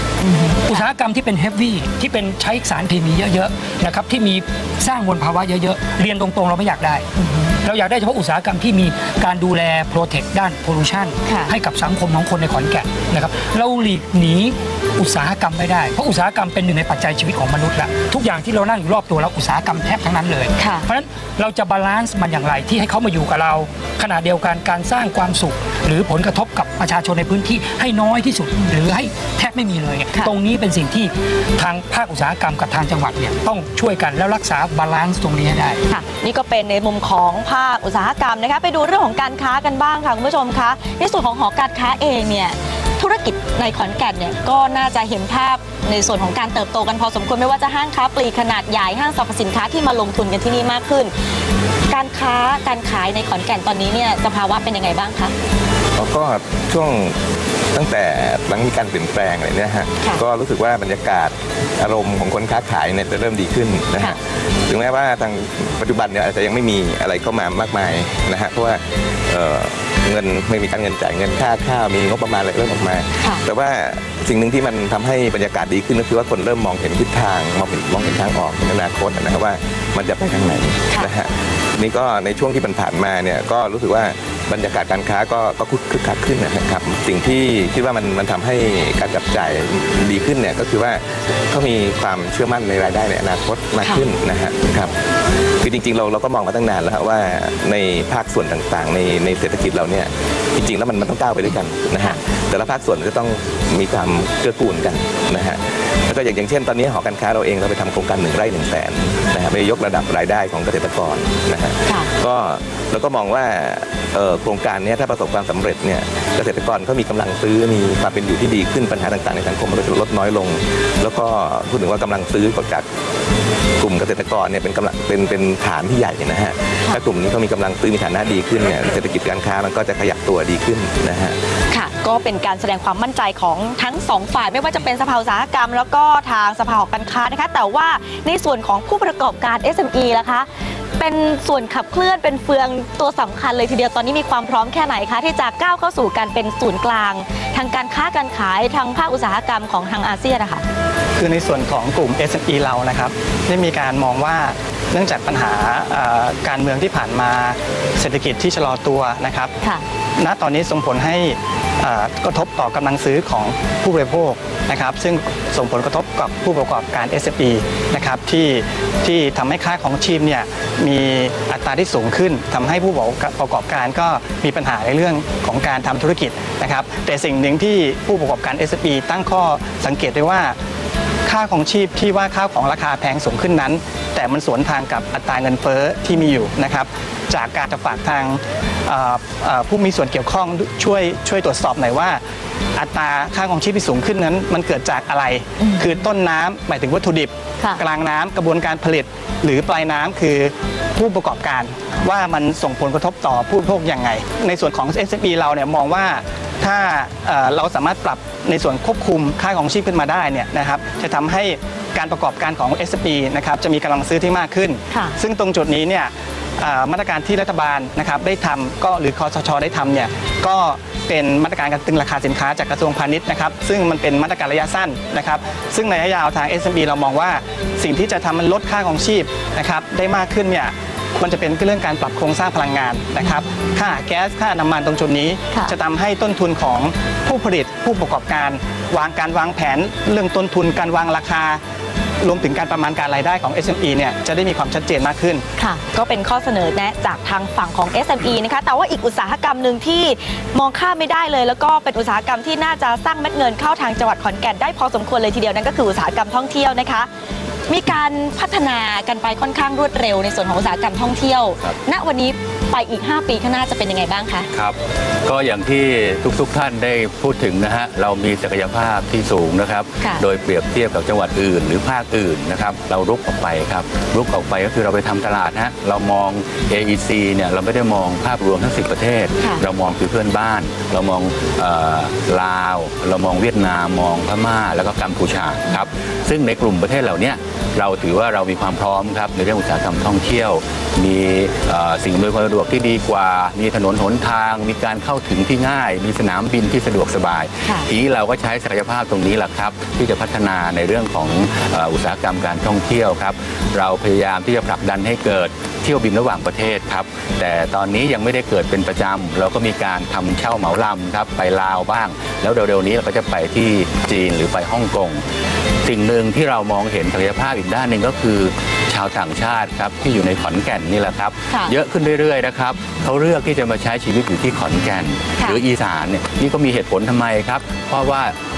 อุตสาหกรรมที่เป็นเฮฟวี่ที่เป็นใช้สารเคมีเยอะๆนะครับที่มีสร้างมลภาวะเยอะๆ เรียนตรงๆ เราไม่อยากได้ เราอยากได้เฉพาะอุตสาหกรรมที่มีการดูแลโปรเทคด้านโพลูชันค่ะให้กับสังคมของคนในขอนแก่นนะครับเราหลีกหนีอุตสาหกรรมไม่ได้เพราะอุตสาหกรรมเป็นหนึ่งในปัจจัยชีวิตของมนุษย์ละทุกอย่างที่เรานั่งอยู่รอบตัวเราอุตสาหกรรมแทบทั้งนั้นเลย ค่ะ เพราะฉะนั้นเราจะบาลานซ์มันอย่างไรที่ให้เขามาอยู่กับเราขณะเดียวกันการสร้างความสุข หรือผลกระทบกับประชาชนในพื้นที่ให้น้อยที่สุด หรือให้แทบไม่มีเลยค่ะ ตรงนี้เป็นสิ่งที่ทางภาคอุตสาหกรรมกับทางจังหวัดเนี่ยต้องช่วยกันแล้วรักษาบาลานซ์ตรงนี้ให้ได้ ค่ะนี่ก็เป็นในมุมของภาคอุตสาหกรรมนะคะ ไปดูเรื่องของการค้ากันบ้างค่ะคุณผู้ชมคะในส่วนของหอการค้าเองเนี่ยธุรกิจในขอนแก่นเนี่ยก็น่าจะเห็นภาพในส่วนของการเติบโตกันพอสมควรไม่ว่าจะห้างค้าปลีกขนาดใหญ่ห้างสรรพสินค้าที่มาลงทุนกันที่นี่มากขึ้น การค้าการขายในขอนแก่นตอนนี้เนี่ยสภาวะเป็นยังไงบ้างคะ แล้วก็ช่วงตั้งแต่หลังมีการเปลี่ยนแปลงอะไรเนี่ยฮะค่ะก็รู้สึกว่าบรรยากาศอารมณ์ของคนค้าขายเนี่ยจะเริ่มดีขึ้นนะค่ะ ฮะถึงแม้ว่าทางปัจจุบันเนี่ยอาจจะยังไม่มีอะไรเข้ามามากมายนะฮะเพราะว่าเอ่อ เงินไม่มีการเงินจ่ายเงินค่าข้าวมีงบประมาณอะไรเริ่มออกมา ค่ะ แต่ว่าสิ่งหนึ่งที่มันทำให้บรรยากาศดีขึ้นก็คือว่าคนเริ่มมองเห็นทิศทางมองเห็นมองเห็นทางออกในอนาคตนะครับว่ามันจะไปทางไหนค่ะนะฮะนี่ก็ในช่วงที่ผ่านๆมาเนี่ยก็รู้สึกว่าบรรยากาศการค้าก็ก็คึกคักขึ้นนะครับ สิ่งที่คิดว่ามันมันทำให้การจับจ่ายดีขึ้นเนี่ยก็คือว่าเขามีความเชื่อมั่นในรายได้ในอนาคตมากขึ้นนะฮะครับ คือจริงๆเราเราก็มองมาตั้งนานแล้วฮะว่าในภาคส่วนต่างๆ ในในเศรษฐกิจเราเนี่ยจริงๆ แล้วมันมันต้องก้าวไปด้วยกันนะฮะแต่ละภาคส่วนจะต้องมีความเกื้อกูลกันนะฮะแล้วก็อย่างอย่างเช่น ตอนนี้หอการค้าเราเองเราไปทำโครงการหนึ่งไร่หนึ่งแสนนะฮะไปยกระดับรายได้ของเกษตรกรนะฮะค่ะ ก็เราก็มองว่าเอ่อโครงการเนี้ยถ้าประสบความสำเร็จเนี่ยเกษตรกรเขามีกำลังซื้อมีความเป็นอยู่ที่ดีขึ้นปัญหาต่างๆ ในสังคมมันก็จะลดน้อยลง แล้วก็พูดถึงว่ากำลังซื้อจาก กลุ่มเกษตรกรเนี่ยเป็นกำลังเป็นเป็นฐานที่ใหญ่นะฮะถ้ากลุ่มนี้เขามีกำลังซื้อมีฐานะดีขึ้นเนี่ยเศรษฐกิจการค้ามันก็จะขยับตัวดีขึ้นนะฮะ ค่ะ ก็เป็นการแสดงความมั่นใจของทั้งสองฝ่ายไม่ว่าจะเป็นสภาอุตสาหกรรม แล้วก็ทางสภาหอการค้านะคะ แต่ว่าในส่วนของผู้ประกอบการ SME ล่ะคะ เป็นส่วนขับเคลื่อนเป็นเฟืองตัวสำคัญเลยทีเดียวตอนนี้มีความพร้อมแค่ไหนคะที่จะก้าวเข้าสู่การเป็นศูนย์กลาง ทางการค้าการขายทางภาคอุตสาหกรรมของทางอาเซียนนะคะคือในส่วนของกลุ่ม SME เรานะครับได้มีการมองว่า เนื่องจากปัญหาเอ่อการเมืองที่ผ่านมาเศรษฐกิจที่ชะลอตัวนะครับค่ะณตอนนี้ส่งผลให้เอ่อกระทบต่อกำลังซื้อของผู้บริโภคนะครับ ซึ่งส่งผลกระทบกับผู้ประกอบการ SME นะครับที่ที่ทำให้ค่าของชีพเนี่ยมีอัตราที่สูงขึ้นทำให้ผู้ประกอบการก็มีปัญหาในเรื่องของการทำธุรกิจนะครับ แต่สิ่งหนึ่งที่ผู้ประกอบการ SME ตั้งข้อสังเกตได้ว่า ค่าของชีพที่ว่าค่าของราคาแพงสูงขึ้นนั้น แต่มันสวนทางกับอัตราเงินเฟ้อที่มีอยู่นะครับ จากการจะฝากทางเอ่อเอ่อผู้มีส่วนเกี่ยวข้องช่วยช่วยตรวจสอบหน่อยว่า อัตราค่าของชีพที่สูงขึ้นนั้น มันเกิดจากอะไร คือต้นน้ำหมายถึงวัตถุดิบค่ะกลางน้ำกระบวนการผลิต หรือปลายน้ำคือ ผู้ประกอบการ ว่ามันส่งผลกระทบต่อผู้บริโภคยังไง ในส่วนของ SME เราเนี่ยมองว่าถ้าเอ่อเราสามารถปรับในส่วนควบคุมค่าของชีพขึ้นมาได้เนี่ยนะครับจะทำให้การประกอบการของ SME นะครับจะมีกำลังซื้อที่มากขึ้นค่ะซึ่งตรงจุดนี้เนี่ยเอ่อมาตรการที่รัฐบาลนะครับได้ทำก็หรือคอสชได้ทำเนี่ยก็ เป็นมาตรการการตึงราคาสินค้าจากกระทรวงพาณิชย์นะครับซึ่งมันเป็นมาตรการระยะสั้นนะครับซึ่งในระยะยาวทาง SME เรามองว่าสิ่งที่จะทำมันลดค่าของชีพนะครับได้มากขึ้นเนี่ยมันจะเป็นเรื่องการปรับโครงสร้างพลังงานนะครับ ค่าแก๊ส ค่าน้ำมันตรงจุดนี้ค่ะจะทำให้ต้นทุนของผู้ผลิตผู้ประกอบการ วางการวางแผน เรื่องต้นทุนการวางราคา รวมถึงการประมาณการรายได้ของ SME เนี่ยจะได้มีความชัดเจนมากขึ้น ค่ะ ก็เป็นข้อเสนอแนะจากทางฝั่งของ SME นะคะ แต่ว่าอีกอุตสาหกรรมหนึ่งที่มองข้ามไม่ได้เลย แล้วก็เป็นอุตสาหกรรมที่น่าจะสร้างเม็ดเงินเข้าทางจังหวัดขอนแก่นได้พอสมควรเลยทีเดียวนั่นก็คืออุตสาหกรรมท่องเที่ยวนะคะ มีการพัฒนากันไปค่อนข้างรวดเร็วในส่วนของอุตสาหกรรมท่องเที่ยว ครับ ณวันนี้ไปอีก 5 ปีข้างหน้าจะเป็นยังไงบ้างคะ ครับ ก็อย่างที่ทุกๆท่านได้พูดถึงนะฮะ เรามีศักยภาพที่สูงนะครับ ค่ะโดยเปรียบเทียบกับจังหวัดอื่น หรือภาคอื่นนะครับ เรารุกออกไปครับ รุกออกไปก็คือเราไปทำตลาดฮะ เรามอง AEC เนี่ยเราไม่ได้มองภาพรวมทั้ง 10 ประเทศ ค่ะ เรามองคือเพื่อนบ้าน เรามองเอ่อลาว เรามองเวียดนาม มองพม่า แล้วก็กัมพูชาครับ ซึ่งในกลุ่มประเทศเหล่าเนี้ยเราถือว่าเรามีความพร้อมครับในเรื่องอุตสาหกรรมท่องเที่ยว มีเอ่อสิ่งอำนวยความสะดวกที่ดีกว่า มีถนนหนทาง มีการเข้าถึงที่ง่าย มีสนามบินที่สะดวกสบายค่ะทีนี้เราก็ใช้ศักยภาพตรงนี้แหละครับ ที่จะพัฒนาในเรื่องของเอ่ออุตสาหกรรมการท่องเที่ยวครับ เราพยายามที่จะผลักดันให้เกิด เที่ยวบินระหว่างประเทศครับ แต่ตอนนี้ยังไม่ได้เกิดเป็นประจำเราก็มีการทำเช่าเหมาลำครับไปลาวบ้าง แล้วเร็วๆนี้เราก็จะไปที่จีนหรือไปฮ่องกงสิ่งหนึ่งที่เรามองเห็นศักยภาพอีกด้านหนึ่งก็คือชาวต่างชาติครับที่อยู่ในขอนแก่นนี่แหละครับค่ะเยอะขึ้นเรื่อยๆนะครับเขาเลือกที่จะมาใช้ชีวิตอยู่ที่ขอนแก่นค่ะหรืออีสานเนี่ยนี่ก็มีเหตุผลทำไมครับ เพราะว่า